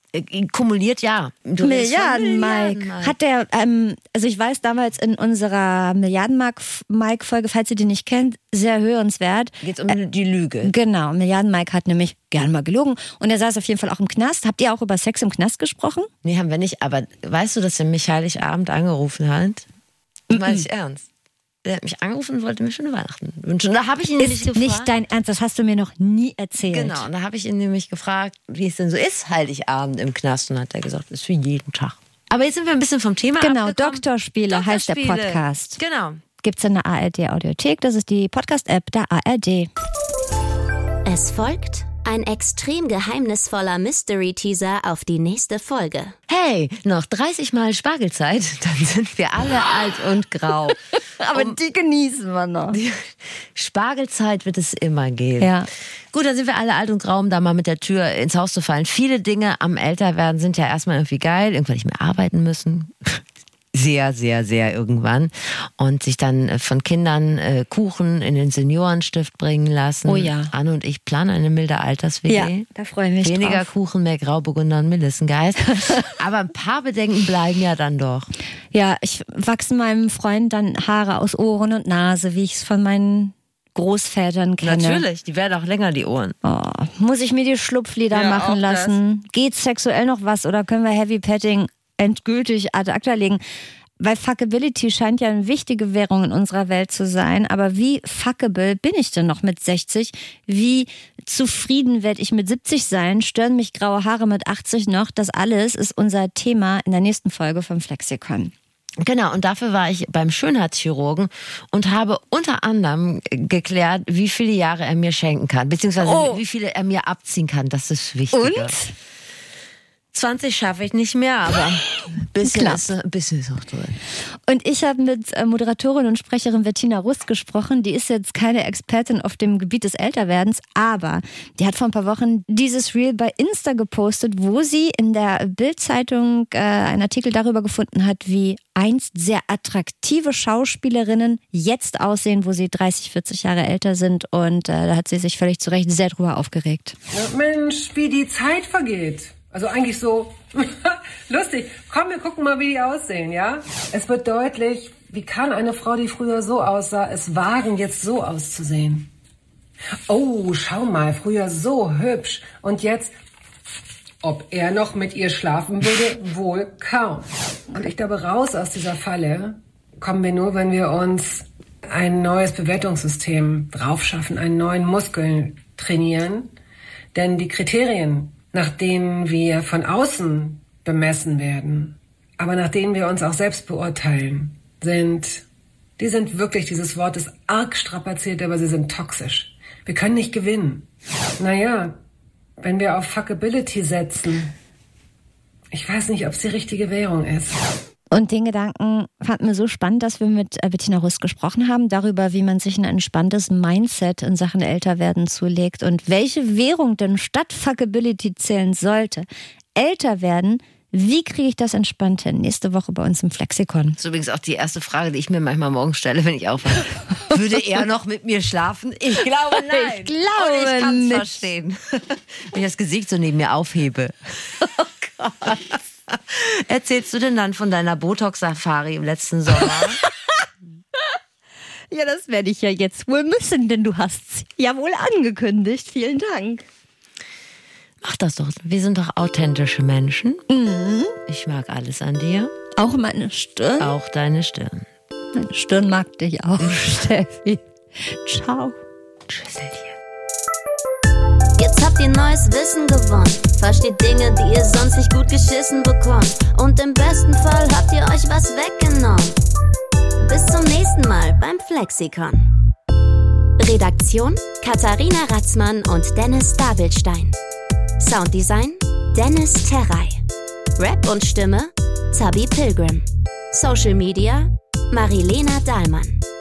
Äh, Kumuliert ja. Du Milliarden, Mike. Milliarden, Hat der, ähm, also ich weiß damals in unserer Milliarden-Mike-Folge, falls ihr die nicht kennt, sehr hörenswert. Geht's um die Lüge. Genau, Milliarden-Mike hat nämlich gern mal gelogen und er saß auf jeden Fall auch im Knast. Habt ihr auch über Sex im Knast gesprochen? Nee, haben wir nicht. Aber weißt du, dass er mich Heiligabend angerufen hat? Meine ich ernst. Der hat mich angerufen und wollte mir schöne Weihnachten wünschen. Da habe ich ihn nämlich Ist gefragt. nicht dein Ernst, das hast du mir noch nie erzählt. Genau, und da habe ich ihn nämlich gefragt, wie es denn so ist, Heiligabend im Knast. Und hat er gesagt, ist wie jeden Tag. Aber jetzt sind wir ein bisschen vom Thema Genau, abgekommen. Doktorspiele heißt der. Podcast. Genau. Gibt's in der ARD Audiothek, das ist die Podcast-App der ARD. Es folgt ein extrem geheimnisvoller Mystery-Teaser auf die nächste Folge. Hey, noch 30 Mal Spargelzeit, dann sind wir alle alt und grau. Aber die genießen wir noch. Spargelzeit wird es immer geben. Ja. Gut, dann sind wir alle alt und grau, um da mal mit der Tür ins Haus zu fallen. Viele Dinge am Älterwerden sind ja erstmal irgendwie geil, irgendwann nicht mehr arbeiten müssen. Sehr, sehr, sehr irgendwann. Und sich dann äh, von Kindern äh, Kuchen in den Seniorenstift bringen lassen. Oh ja. Anne und ich planen eine milde Alters-WG. Ja, da freue ich mich Weniger drauf. Kuchen, mehr Grauburgunder und Melissengeist. Aber ein paar Bedenken bleiben ja dann doch. Ja, ich wachsen meinem Freund dann Haare aus Ohren und Nase, wie ich es von meinen Großvätern kenne. Natürlich, die werden auch länger, die Ohren. Oh, muss ich mir die Schlupflider Ja, machen auch das. lassen? Geht sexuell noch was oder können wir Heavy Petting endgültig ad acta legen? Weil Fuckability scheint ja eine wichtige Währung in unserer Welt zu sein. Aber wie fuckable bin ich denn noch mit 60? Wie zufrieden werde ich mit 70 sein? Stören mich graue Haare mit 80 noch? Das alles ist unser Thema in der nächsten Folge vom Flexikon. Genau, und dafür war ich beim Schönheitschirurgen und habe unter anderem geklärt, wie viele Jahre er mir schenken kann, beziehungsweise Oh. wie viele er mir abziehen kann. Das ist wichtig. Und? 20 schaffe ich nicht mehr, aber bisschen, ist, bisschen ist auch drin. Und ich habe mit äh, Moderatorin und Sprecherin Bettina Rust gesprochen. Die ist jetzt keine Expertin auf dem Gebiet des Älterwerdens, aber die hat vor ein paar Wochen dieses Reel bei Insta gepostet, wo sie in der Bild-Zeitung äh, einen Artikel darüber gefunden hat, wie einst sehr attraktive Schauspielerinnen jetzt aussehen, wo sie 30, 40 Jahre älter sind. Und äh, da hat sie sich völlig zu Recht sehr drüber aufgeregt. Mensch, wie die Zeit vergeht. Also eigentlich so lustig. Komm, wir gucken mal, wie die aussehen, ja? Es wird deutlich, wie kann eine Frau, die früher so aussah, es wagen, jetzt so auszusehen? Oh, schau mal, früher so hübsch und jetzt, ob er noch mit ihr schlafen würde, wohl kaum. Und ich glaube, raus aus dieser Falle kommen wir nur, wenn wir uns ein neues Bewertungssystem draufschaffen, einen neuen Muskeln trainieren. Denn die Kriterien, nach denen wir von außen bemessen werden, aber nach denen wir uns auch selbst beurteilen, sind, die sind wirklich, dieses Wort ist arg strapaziert, aber sie sind toxisch. Wir können nicht gewinnen. Naja, wenn wir auf Fuckability setzen, ich weiß nicht, ob es die richtige Währung ist. Und den Gedanken fanden wir so spannend, dass wir mit äh, Bettina Rust gesprochen haben, darüber, wie man sich ein entspanntes Mindset in Sachen Älterwerden zulegt und welche Währung denn statt Fuckability zählen sollte. Älter werden Wie kriege ich das entspannt hin? Nächste Woche bei uns im Flexikon. Das ist übrigens auch die erste Frage, die ich mir manchmal morgens stelle, wenn ich aufwache. Würde er noch mit mir schlafen? Ich glaube nein. Ich glaube Und ich kann es nicht. verstehen. Wenn ich das Gesicht so neben mir aufhebe. Oh Gott. Erzählst du denn dann von deiner Botox-Safari im letzten Sommer? Ja, das werde ich ja jetzt wohl müssen, denn du hast ja wohl angekündigt. Vielen Dank. Mach das doch. Wir sind doch authentische Menschen. Ich mag alles an dir. Auch meine Stirn. Auch deine Stirn. Meine Stirn mag dich auch, Steffi. Ciao. Tschüsselchen. Ihr neues Wissen gewonnen. Versteht Dinge, die ihr sonst nicht gut geschissen bekommt. Und im besten Fall habt ihr euch was weggenommen. Bis zum nächsten Mal beim Flexikon. Redaktion Katharina Ratzmann und Dennis Dabelstein. Sounddesign Dennis Terrei. Rap und Stimme Zabi Pilgrim. Social Media Marilena Dahlmann.